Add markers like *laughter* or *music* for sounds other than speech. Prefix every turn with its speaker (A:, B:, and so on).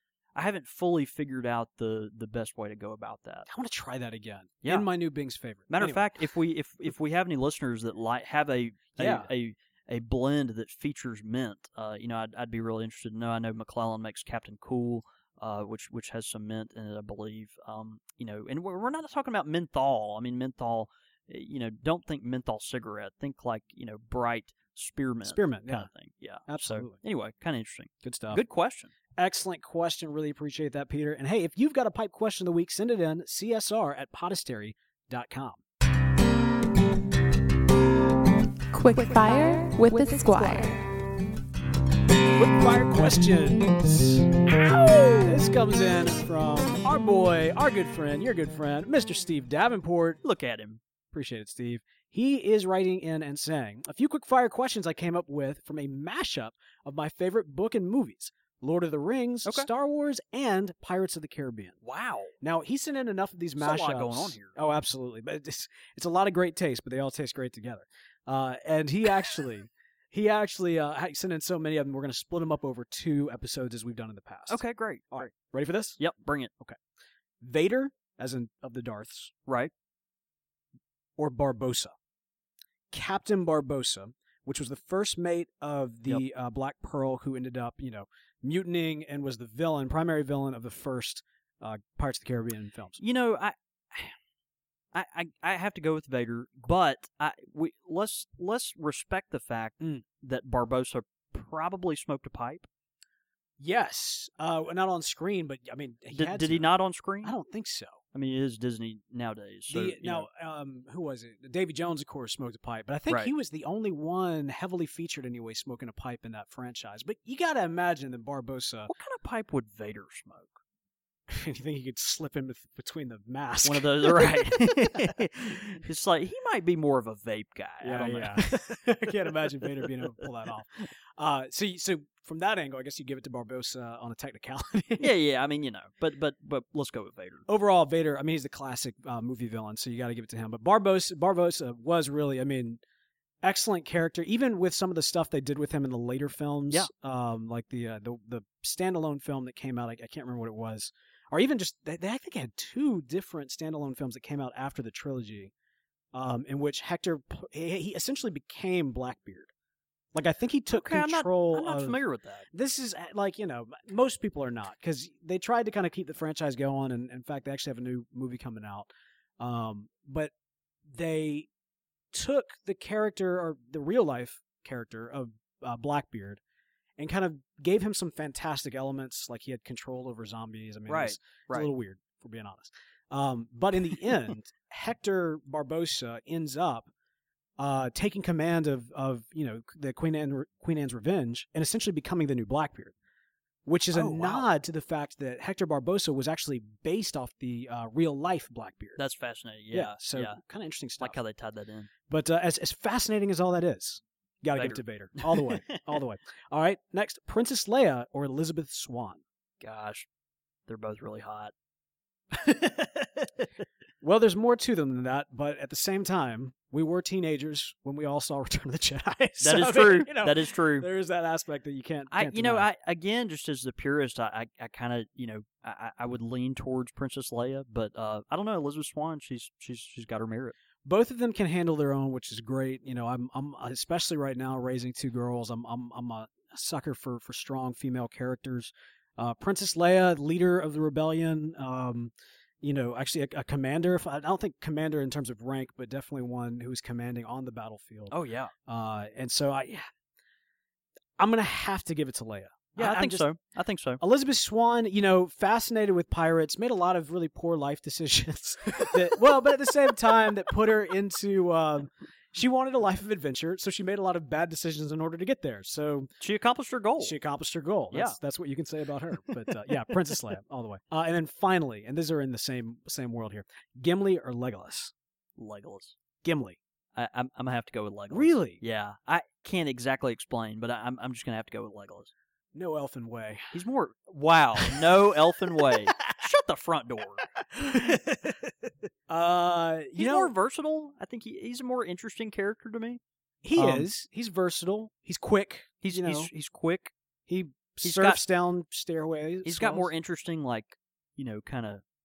A: I haven't fully figured out the the best way to go about that.
B: I want to try that again.
A: Yeah.
B: In my new Bing's favorite.
A: Matter
B: Anyway,
A: of fact, if we if if we have any listeners that like have a a,
B: Yeah.
A: a a blend that features mint, uh, you know, I'd, I'd be really interested to know. I know McClelland makes Captain Cool, uh, which which has some mint in it, I believe. Um, you know, and we're, we're not talking about menthol. I mean, menthol. eh, You know, don't think menthol cigarette. Think like you know, bright spearmint,
B: Spearmint,
A: kind
B: yeah.
A: of thing. Yeah,
B: Absolutely.
A: So, anyway, kind of interesting.
B: good stuff.
A: Good question.
B: Excellent question. Really appreciate that, Peter. And hey, if you've got a pipe question of the week, send it in csr at podastery.com.
C: Quick fire with the squire.
B: Quick fire questions. This comes in from our boy, our good friend, your good friend, Mr. Steve Davenport.
A: Look at him.
B: Appreciate it, Steve. He is writing in and saying, A few quick fire questions I came up with from a mashup of my favorite book and movies Lord of the Rings,
A: Okay.
B: Star Wars, and Pirates of the Caribbean.
A: Wow.
B: Now, he sent in enough of these
A: There's
B: mashups.
A: a lot going on here.
B: Oh, absolutely. But it's, it's a lot of great taste, but they all taste great together. Uh, and he actually. *laughs* He actually uh, sent in so many of them. We're going to split them up over two episodes as we've done in the past.
A: Okay, great.
B: All right. Ready for this?
A: Yep, bring it. Okay.
B: Vader, as in of the Darths,
A: Right.
B: or Barbossa. Captain Barbossa, which was the first mate of the uh, Black Pearl, who ended up, you know, mutinying and was the villain, primary villain of the first uh, Pirates of the Caribbean films.
A: You know, I I, I, I have to go with Vader, but I we let's let's respect the fact
B: Mm.
A: that Barbossa probably smoked a pipe.
B: Yes, uh, not on screen, but I mean, he
A: Did,
B: had
A: did he not on screen?
B: I don't think so.
A: I mean, it is Disney nowadays. So,
B: The, now, um, who was it? Davy Jones, of course, smoked a pipe, but I think
A: Right.
B: he was the only one heavily featured anyway smoking a pipe in that franchise. But you got to imagine that Barbossa.
A: what kind of pipe would Vader smoke? *laughs*
B: you think he could slip in between the masks?
A: One of those, right? *laughs* *laughs* it's like he might be more of a vape guy. I
B: Yeah,
A: don't know.
B: yeah. I can't imagine Vader being able to pull that off. Uh, so, so from that angle, I guess you give it to Barbossa on a technicality.
A: yeah, *laughs* yeah. I mean, you know, but but but let's go with Vader.
B: Overall, Vader. I mean, he's the classic uh, movie villain, so you got to give it to him. But Barbossa, Barbossa was really, I mean, excellent character. Even with some of the stuff they did with him in the later films,
A: Yeah.
B: um, like the uh, the the standalone film that came out. I, I can't remember what it was, or even just they, they I think had two different standalone films that came out after the trilogy, um, in which Hector he, he essentially became Blackbeard. Like I think he took
A: Okay, I'm not,
B: control.
A: I'm not
B: of,
A: familiar with that.
B: this is uh, like you know most people are not because they tried to kind of keep the franchise going and in fact they actually have a new movie coming out um, but they took the character or the real life character of uh, blackbeard and kind of gave him some fantastic elements like he had control over zombies i mean
A: Right,
B: it's
A: right.
B: a little weird for being honest um, but in the *laughs* end hector barbossa ends up uh, taking command of, of you know the Queen Anne Queen Anne's Revenge and essentially becoming the new Blackbeard, which is a
A: Oh, wow.
B: nod to the fact that Hector Barbossa was actually based off the uh, real life Blackbeard.
A: That's fascinating. Yeah,
B: so
A: yeah.
B: kind of interesting stuff.
A: like how they tied that in.
B: but uh, as as fascinating as all that is, you got to give it to Vader all the way, all the way. *laughs* All right, next Princess Leia or Elizabeth Swann.
A: Gosh, they're both really hot. *laughs*
B: Well, there's more to them than that, but at the same time, we were teenagers when we all saw *laughs* Return of the Jedi. *laughs*
A: That
B: So,
A: is
B: I mean,
A: true.
B: you know,
A: that is true.
B: there is that aspect that you can't.
A: I,
B: can't
A: you know. I again, just as the purist, I, I, I kind of, you know, I, I I would lean towards Princess Leia, but uh, I don't know, Elizabeth Swann, she's she's she's got her merit.
B: both of them can handle their own, which is great. You know, I'm I'm especially right now raising two girls. I'm I'm I'm a sucker for for strong female characters. Uh, Princess Leia, leader of the rebellion. Um, you know, actually a, a commander. If I, I don't think commander in terms of rank, but definitely one who's commanding on the battlefield.
A: Oh yeah,
B: Uh, and so I, I'm gonna have to give it to Leia.
A: yeah, I,
B: I'm
A: think
B: just-
A: so. I think so.
B: Elizabeth Swann, you know, fascinated with pirates, made a lot of really poor life *laughs* decisions. that, well, but at the same time, that put her into. Um, she wanted a life of adventure, so she made a lot of bad decisions in order to get there. So
A: She accomplished her goal.
B: she accomplished her goal. That's,
A: Yeah.
B: that's what you can say about her. *laughs* But uh, yeah, Princess Leia, all the way. Uh, and then finally, and these are in the same same world here: Gimli or Legolas.
A: Legolas.
B: Gimli,
A: I, I'm I'm gonna have to go with Legolas.
B: really?
A: Yeah, I can't exactly explain, but I, I'm I'm just gonna have to go with Legolas.
B: No elfin way.
A: He's more wow, no elfin way. *laughs* Shut the front door. *laughs*
B: uh, you
A: He's
B: know,
A: more versatile. I think he, he's a more interesting character to me.
B: he
A: um,
B: is. He's versatile. He's quick.
A: He's
B: you know,
A: he's, he's quick.
B: he
A: he's
B: surfs down stairways.
A: He's got more interesting, like you know, kind of